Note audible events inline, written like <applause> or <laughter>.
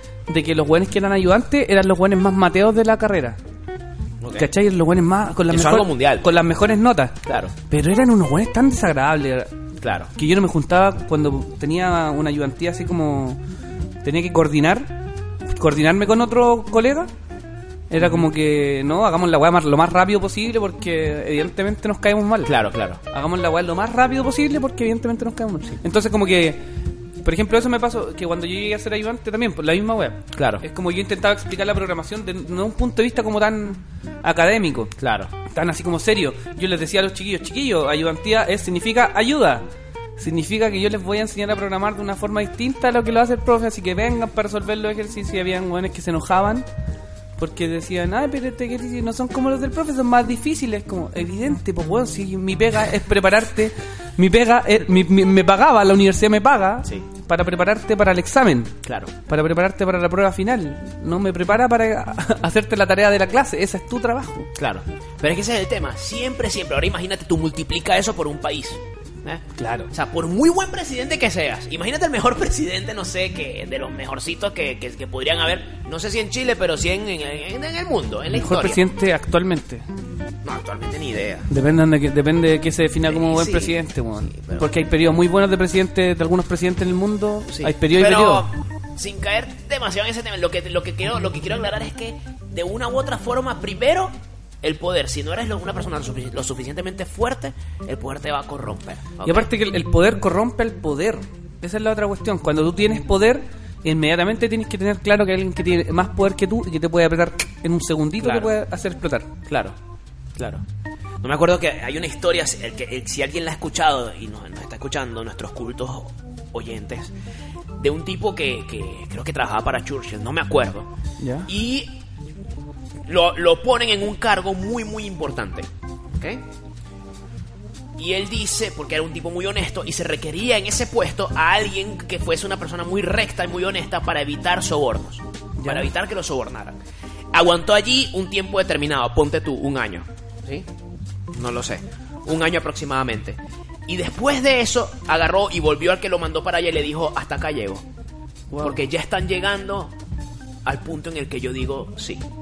de que los buenos que eran ayudantes eran los buenos más mateos de la carrera. Ok. ¿Cachai? Los buenos más con las Eso es mejor- algo mundial. con las mejores notas. Claro, Pero eran unos buenos tan desagradables claro. que yo no me juntaba cuando tenía una ayudantía así como tenía que coordinar coordinarme con otro colega era como que no hagamos la weá más- lo más rápido posible porque evidentemente nos caemos mal Claro, claro. hagamos la weá lo más rápido posible porque evidentemente nos caemos mal entonces como que por ejemplo eso me pasó que cuando yo llegué a ser ayudante también por la misma weá Claro. es como yo intentaba explicar la programación de no un punto de vista como tan académico Claro. tan así como serio. Yo les decía a los chiquillos, chiquillos, ayudantía es, significa ayuda. Significa que yo les voy a enseñar a programar de una forma distinta a lo que lo hace el profe, así que vengan para resolver los ejercicios. Y habían jóvenes que se enojaban porque decían, ay, pero este ejercicio no son como los del profe, son más difíciles. Como, evidente, pues bueno, si mi pega es prepararte, mi pega, es- mi- mi- me pagaba, la universidad me paga Sí. para prepararte para el examen Claro. para prepararte para la prueba final. No me prepara para <laughs> hacerte la tarea de la clase. Ese es tu trabajo. Claro. Pero es que ese es el tema. Siempre, siempre. Ahora imagínate, tú multiplica eso por un país. ¿eh? Claro. O sea, por muy buen presidente que seas, imagínate el mejor <laughs> presidente, no sé, que de los mejorcitos que, que, que podrían haber, no sé si en Chile, pero sí en, en- en- en el mundo, en la Mejor historia. presidente actualmente. No, actualmente ni idea. Depende de que, depende de que se defina como Sí, buen sí. presidente, weón. Sí, pero- Porque hay periodos muy buenos de presidentes, de algunos presidentes en el mundo. Sí. Hay periodos y Pero, periodos. sin caer demasiado en ese tema, lo que, lo, que quiero, lo que quiero aclarar es que de una u otra forma, primero, el poder, si no eres lo- una persona lo, sufici- lo suficientemente fuerte, el poder te va a corromper. ¿ok? Y aparte que el el poder corrompe al poder. Esa es la otra cuestión. Cuando tú tienes poder, inmediatamente tienes que tener claro que hay alguien que tiene más poder que tú y que te puede apretar en un segundito, Claro. te puede hacer explotar. Claro. Claro. No me acuerdo que hay una historia, si- el que, el- si alguien la ha escuchado y nos, nos está escuchando, nuestros cultos oyentes, de un tipo que, que creo que trabajaba para Churchill, no me acuerdo. Ya. Y lo, lo ponen en un cargo muy, muy importante. ¿Ok? Y él dice, porque era un tipo muy honesto, y se requería en ese puesto a alguien que fuese una persona muy recta y muy honesta para evitar sobornos. Ya. Para evitar que lo sobornaran. Aguantó allí un tiempo determinado, ponte tú, un año. ¿Sí? No lo sé. Un año aproximadamente. Y después de eso, agarró y volvió al que lo mandó para allá y le dijo, hasta acá llego. Porque ya están llegando al punto en el que yo digo, sí,